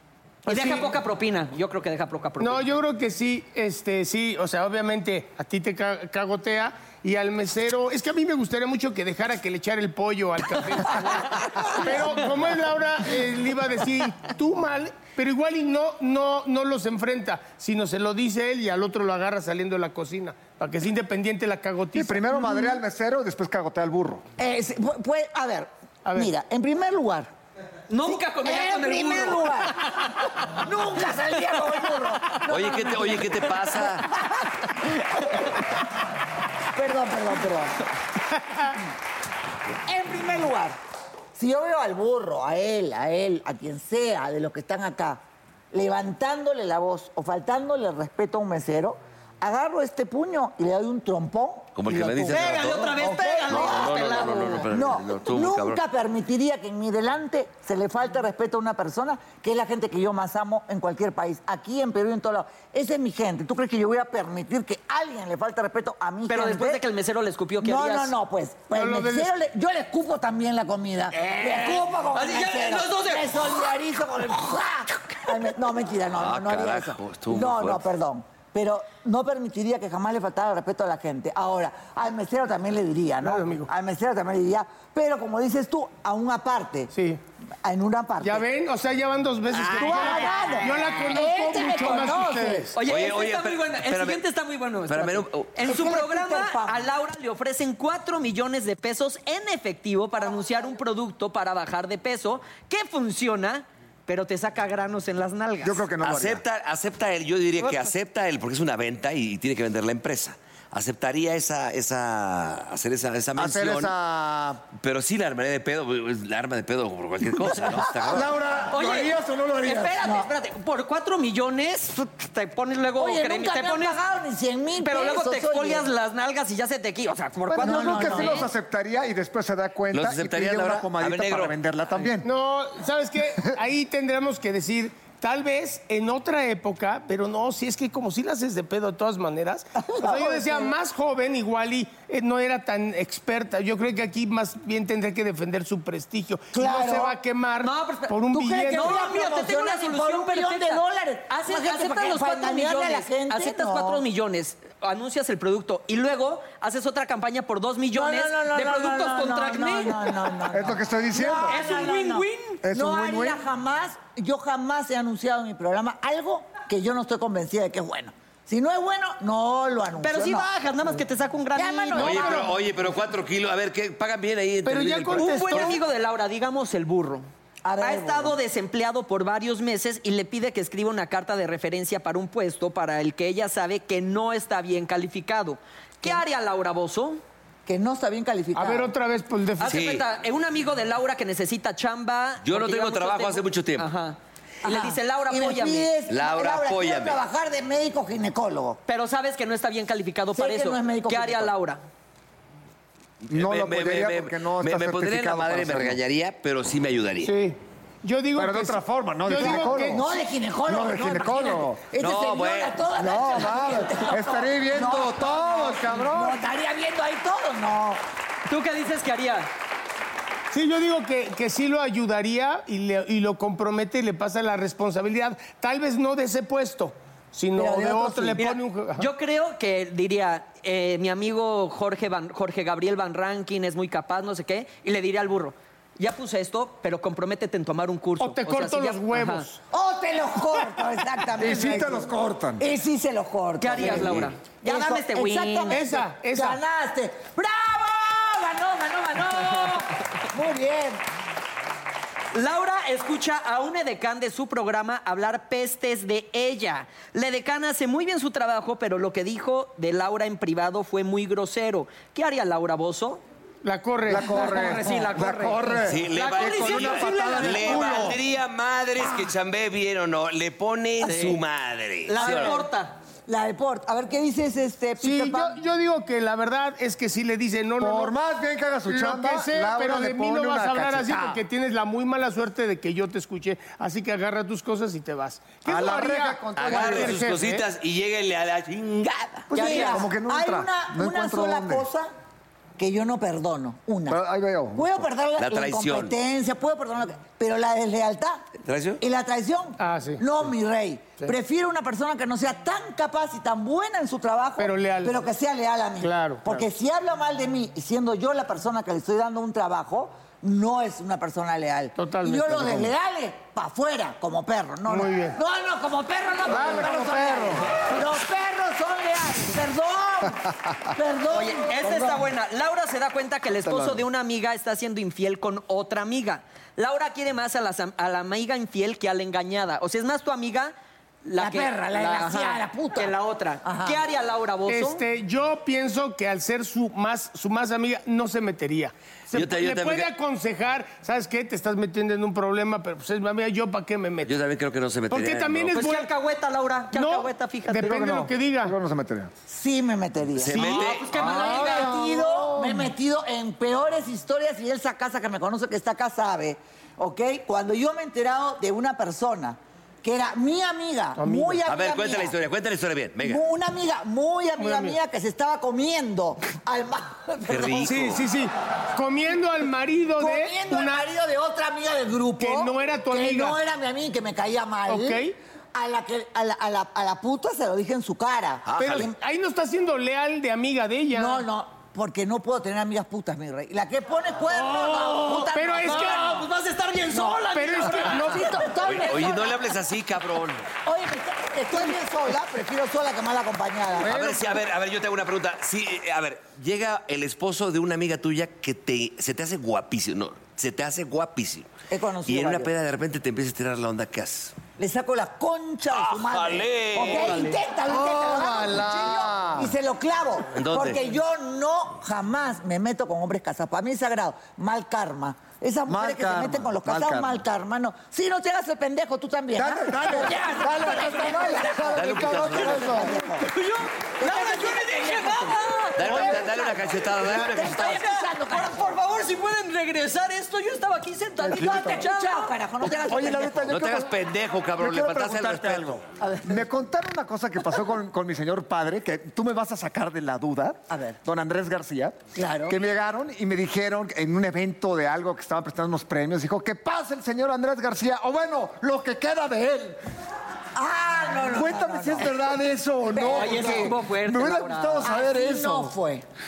Y Pues deja sí. poca propina. Yo creo que deja poca propina. No, yo creo que sí, este, sí, o sea, obviamente a ti te ca- cagotea y al mesero, es que a mí me gustaría mucho que dejara que le echara el pollo al café. pero como es Laura, eh, le iba a decir, tú mal, pero igual y no, no, no los enfrenta, sino se lo dice él y al otro lo agarra saliendo de la cocina, para que sea independiente la Y cagotiza. primero madre al mesero y después cagotea al burro. Eh, sí, pu- puede- a ver, A ver. mira, en primer lugar, Nunca comería en con el primer burro. lugar, nunca saldría con el burro. Oye, ¿qué te, oye, ¿qué te pasa? Perdón, perdón, perdón. En primer lugar, si yo veo al burro, a él, a él, a quien sea de los que están acá, levantándole la voz o faltándole el respeto a un mesero, agarro este puño y le doy un trompón. Como el y que lo me dice tumbo. hace Pégale rato. otra vez, pégale. No, no, no, no, no, no, no, pero- No, no, tú, nunca cabrón. permitiría que en mi delante se le falte respeto a una persona que es la gente que yo más amo en cualquier país, aquí en Perú y en todo lado. Esa es mi gente. ¿Tú crees que yo voy a permitir que a alguien le falte respeto a mi Pero gente? después de que el mesero le escupió, ¿qué No, harías? no, no, pues. pues, No, el lo debes- mesero le- yo le escupo también la comida. Le escupo con Así el ya, mesero. los dos de- Me solidarizo con el... Al me- No, mentira, no, no, Ah, no haría carajo, eso. estuvo muy No, no, fuerte. perdón. Pero no permitiría que jamás le faltara el respeto a la gente. Ahora, al mesero también le diría, ¿no? Claro, amigo. Al mesero también le diría, pero como dices tú, a una parte. Sí. En una parte. Ya ven, o sea, ya van dos veces que Tú yo, has la, ganado. yo la Este conozco me mucho más que conoce. ustedes. Oye, Oye, este oye, está muy espé- bueno. El espérame. siguiente está muy bueno. Espérame, espérate. oh. En su Espérate, programa, Peter Pan. a Laura le ofrecen 4 millones de pesos en efectivo para anunciar un producto para bajar de peso que funciona, pero te saca granos en las nalgas. Yo creo que no lo haría. acepta, acepta él, yo diría que acepta él, porque es una venta y tiene que vender la empresa. Aceptaría esa, esa, hacer esa, esa mención. Hacer esa... Pero sí la armaré de pedo, güey, es la arma de pedo por cualquier cosa, ¿no? Está cabrón. Laura, Oye, ¿lo harías o no lo harías? Espérate, espérate. Por 4 millones te pones luego Oye, crema- nunca te me han pones- pagado ni 100 mil Pero luego te pesos, exfolias oye. las nalgas y ya se te quita. O sea, Bueno, por cuatro yo creo que sí ¿eh? millones. los aceptaría y después se da cuenta ¿Los y aceptaría, pide Laura? una A comadita ver, negro. para venderla también. No, ¿sabes qué? Ahí tendremos que decir, tal vez en otra época, pero no, si es que como si la haces de pedo de todas maneras. O sea, yo decía, más joven igual y eh, no era tan experta. Yo creo que aquí más bien tendré que defender su prestigio. Y No Claro. se va a quemar No, pero espera, por un ¿tú crees billete. que No, Voy a mira, te tengo una promocionar y por solución un millón de perfecta. dólares. Haces- Imagínate, aceptas para los que- para 4 engañarle a la millones. gente, aceptas no. 4 millones, anuncias el producto y luego haces otra campaña por 2 millones de productos contra acné. No, no, no, no. Es lo que estoy diciendo. Es un win-win. Es no un haría win-win. jamás, yo jamás he anunciado en mi programa algo que yo no estoy convencida de que es bueno. Si no es bueno, no lo anuncio. Pero sí no. bajas, nada más que te saca un gran Ya, mano, No, Oye, no, pero, oye, pero cuatro kilos, a ver, ¿qué pagan bien ahí? en Pero ya Televisa? con- Un buen Contestó. amigo de Laura, digamos el burro. A ver, ha estado burro. desempleado por varios meses y le pide que escriba una carta de referencia para un puesto para el que ella sabe que no está bien calificado. ¿Qué haría Laura Bozo? ¿Qué que no está bien A calificado. ver, otra vez pues, por el Ah. déficit. Haz de Sí. cuenta, eh, un amigo de Laura que necesita chamba. Yo no porque ya tengo trabajo hace mucho tiempo. Ajá. Y le Ajá. dice, Laura, Y me apóyame. pides, Laura, quiero apóyame. trabajar de médico ginecólogo. Pero sabes que no está bien calificado Sé para que eso. no es médico ¿Qué haría ginecólogo. Laura? No Me- lo me- apoyaría me- porque no me- está Me pondría en la certificado madre para y me hacerlo. regañaría, pero sí me ayudaría. Sí. Yo digo Pero de que otra sí. forma, no de Yo digo que ginecólogo. No, de ginecólogo. No, de ginecólogo. imagínate. Este No, señor bueno. a todas las No, chicas mames. Estaré viendo No, todos, cabrón. No, estaría viendo ahí todo, no. ¿Tú qué dices que haría? Sí, yo digo que, que sí lo ayudaría y, le- y lo compromete y le pasa la responsabilidad. Tal vez no de ese puesto, sino Pero de, de otro otro. sí. Le Mira, pone un... Ajá. yo creo que diría, eh, mi amigo Jorge, Van- Jorge Gabriel Van Rankin es muy capaz, no sé qué, y le diría al burro, ya puse esto, pero comprométete en tomar un curso. O te sea, corto si ya- los huevos. Ajá. O te los corto, exactamente. Y sí te los cortan. Y sí se los corto. ¿Qué harías, Sí. Laura? Ya Eso, dame este win. Exactamente. Esa, esa. Ganaste. ¡Bravo! Ganó, ganó, ganó. Muy bien. Laura escucha a un edecán de su programa hablar pestes de ella. La edecán hace muy bien su trabajo, pero lo que dijo de Laura en privado fue muy grosero. ¿Qué haría Laura Bozo? La corre. La corre. sí, la corre. Sí, le, La va- corre y con siempre una posible patada la le culo. valdría madres Ah. que chambé bien o no. Le pone su madre. La ¿Sí o no? reporta. La deporte. A ver, ¿qué dices, este, Peter Sí, yo, Pan? yo digo que la verdad es que si le dicen no, no, no. Por más bien que haga su Lo chamba, que sé, Laura pero le de mí no pone vas una a hablar así cachetada. porque tienes la muy mala suerte de que yo te escuché. Así que agarra tus cosas y te vas. A no la haría reja con todo cualquier Agarre sus jefe, cositas y lléguenle a la chingada. Pues ¿Qué mira, harías? como que no Hay entra, una, no una encuentro sola dónde. cosa que yo no perdono. Una. Pero ahí veo. Puedo perdonar la, La traición. La incompetencia, puedo perdonar. lo que- Pero la deslealtad. ¿Traición? Y la traición. Ah, sí. No, Sí. mi rey. Prefiero una persona que no sea tan capaz y tan buena en su trabajo. Pero leal. Pero que sea leal a mí. Claro, Porque si habla mal de mí y siendo yo la persona que le estoy dando un trabajo, no es una persona leal. Totalmente, Y yo los lo compro. desleales, para afuera, como perro. No, Muy no. bien. No, no, como perro no, porque los perros son leales. Los perros son leales. Perdón. Perdón. Oye, esta Perdón. está buena. Laura se da cuenta que el esposo de una amiga está siendo infiel con otra amiga. Laura quiere más a la, a la amiga infiel que a la engañada. O sea, es más tu amiga... La, La que- perra, la desgraciada, ajá, la puta. Que la otra. Ajá. ¿Qué haría Laura Bozo? Este, yo pienso que al ser su más, su más amiga, no se metería. Se Yo te- pu- yo le también puede que- aconsejar, ¿sabes qué? Te estás metiendo en un problema, pero pues es mi amiga, ¿yo para qué me meto? Yo también creo que no se metería. Porque en también bronca. Pues bueno. qué alcahueta, Laura. Qué no, alcahueta, fíjate. depende de lo que diga. Ah, Yo no se metería. Sí me metería. Se Sí. mete. Pues qué mala Me he Ah. idea. metido, me he metido en peores historias y esa casa que me conoce que está acá sabe, ¿ok? Cuando yo me he enterado de una persona que era mi amiga, muy amiga A ver, cuenta mía, la historia, cuenta la historia bien. Venga. mu- Una amiga, muy amiga, mía que se estaba comiendo al ma- Qué rico. Sí, sí, sí. Comiendo al marido comiendo de al una... marido de otra amiga del grupo. Que no era tu Que amiga. no era mi amiga y que me caía mal. Ok. A la, que, a, la, a la- a la puta se lo dije en su cara. Pero Ájale. ahí no está siendo leal de amiga de ella. No, no, porque no puedo tener amigas putas, mi rey. La que pone cuernos, la Oh, puta pero no. es que- No, pues vas a estar bien sola. pero mi es que rey. no- Sí, to- estoy Oye, bien oye, no sola. le hables así, cabrón. Oye, me- estoy bien sola, prefiero sola que mal acompañada. A ver, sí, a ver, a ver, yo te hago una pregunta. Sí, eh, a ver, llega el esposo de una amiga tuya que te, se te hace guapísimo. No, se te hace guapísimo. He conocido Y en una varios. peda de repente te empieza a tirar la onda, ¿qué haces? Le saco la concha de su ¡Ájale! madre. Ok, inténtalo, inténtalo. agarro el ¡Tómala! cuchillo Y se lo clavo. ¿En dónde? Porque yo no jamás me meto con hombres casados. Para mí es sagrado. Mal karma. Esas Mal mujeres que karma, se meten con los mal casados, karma. mal karma. No. Si no te hagas el pendejo, tú también. ¿ah? Dale, dale, No te hagas el pendejo. Dale un putazo. Laura, yo no dije nada. Dale una, dale una cachetada, dale una Te estoy cachetada. escuchando, carajo. Por favor, si pueden regresar esto. Yo estaba aquí sentadito. No te he escuchado, carajo. No te hagas el Oye, la neta, yo No te quiero- hagas pendejo, yo cabrón. Le quiero faltaste el preguntarte respeto. algo. Me contaron una cosa que pasó con, con mi señor padre, que tú me vas a sacar de la duda. A ver. Don Andrés García. Claro. Que me llegaron y me dijeron en un evento de algo que estaban prestando unos premios, dijo, que pase el señor Andrés García, o bueno, lo que queda de él. Ah, no, no. Cuéntame no, no, si es no. verdad eso o no. Oye, eso porque estuvo fuerte, Me hubiera Laura. gustado saber Así eso. no fue.